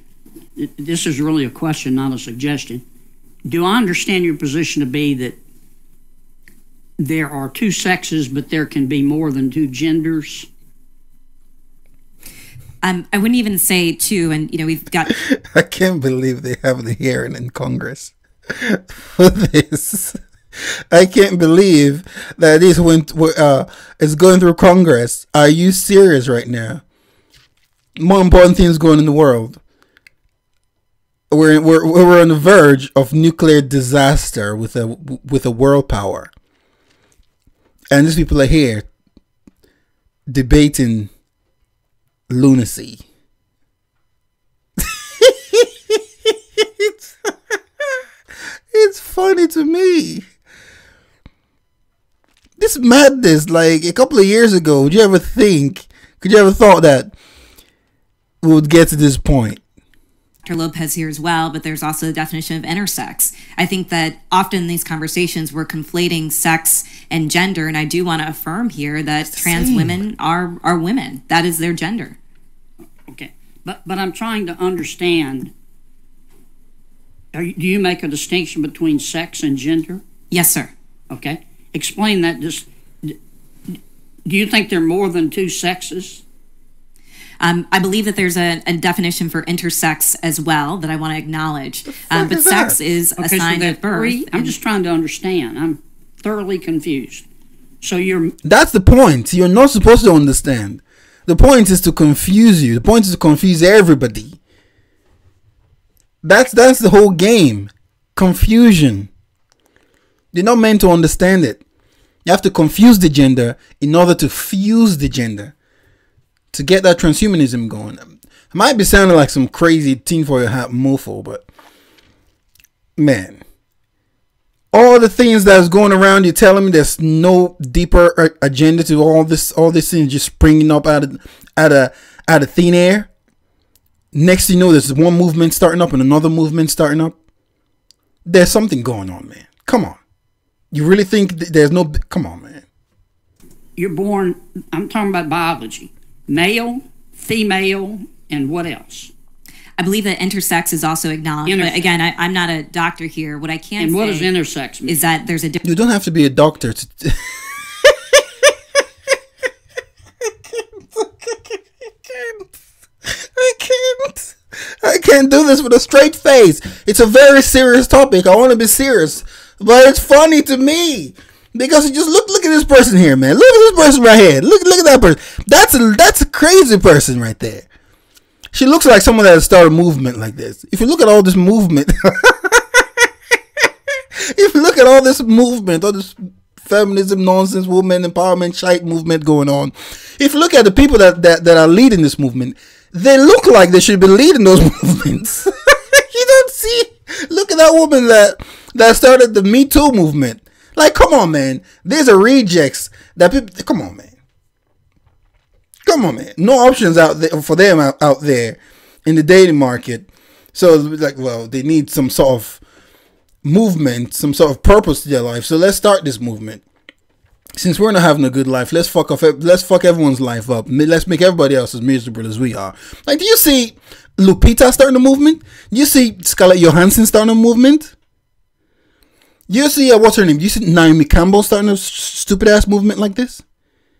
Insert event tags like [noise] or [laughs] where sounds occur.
it, this is really a question, not a suggestion. Do I understand your position to be that there are two sexes, but there can be more than two genders? Um, I wouldn't even say two, and you know we've got. [laughs] I can't believe they have the hearing in Congress for this. I can't believe that this went uh is going through Congress. Are you serious right now? More important things going in the world. We're we're we're on the verge of nuclear disaster with a with a world power, and these people are here debating lunacy. [laughs] it's, [laughs] it's funny to me this madness, like a couple of years ago, would you ever think, could you ever thought that we would get to this point? Dr. Lopez here as well, but there's also the definition of intersex. I think that often in these conversations we're conflating sex and gender, and I do want to affirm here that trans same. women are are women. That is their gender. Okay, but but I'm trying to understand. You, do you make a distinction between sex and gender? Yes, sir. Okay explain that. Just do you think there are more than two sexes? Um, I believe that there's a, a, definition for intersex as well that I want to acknowledge. Um, but sex is okay, assigned so at birth. Three, I'm just trying to understand. I'm thoroughly confused. So you're. That's the point. You're not supposed to understand. The point is to confuse you. The point is to confuse everybody. That's that's the whole game. Confusion. You're not meant to understand it. You have to confuse the gender in order to fuse the gender to get that transhumanism going. I might be sounding like some crazy tinfoil hat mofo, but man, all the things that's going around, you telling me there's no deeper agenda to all this, all this things just springing up out of out of out of thin air. Next, you know, there's one movement starting up and another movement starting up. There's something going on, man. Come on. You really think there's no? Come on, man. You're born. I'm talking about biology. Male, female, and what else? I believe that intersex is also acknowledged. Intersex. But again, I, am not a doctor here. What I can and what does intersex mean? Is that there's a different you don't have to be a doctor to. I can't. I can't do this with a straight face. It's a very serious topic. I want to be serious. But it's funny to me because just look look at this person here, man. Look at this person right here. Look look at that person. That's a that's a crazy person right there. She looks like someone that started a movement like this. If you look at all this movement, [laughs] if you look at all this movement, all this feminism nonsense, woman empowerment, shite movement going on, if you look at the people that, that, that are leading this movement, they look like they should be leading those [laughs] movements. [laughs] you don't see. Look at that woman that that started the Me Too movement. Like, come on, man. These are rejects that people. Come on, man. Come on, man. No options out there for them out, out there in the dating market. So, like, well, they need some sort of movement, some sort of purpose to their life. So let's start this movement. Since we're not having a good life, let's fuck off. Let's fuck everyone's life up. Let's make everybody else as miserable as we are. Like, do you see Lupita starting a movement? Do you see Scarlett Johansson starting a movement? You see, uh, what's her name? Do you see Naomi Campbell starting a stupid ass movement like this?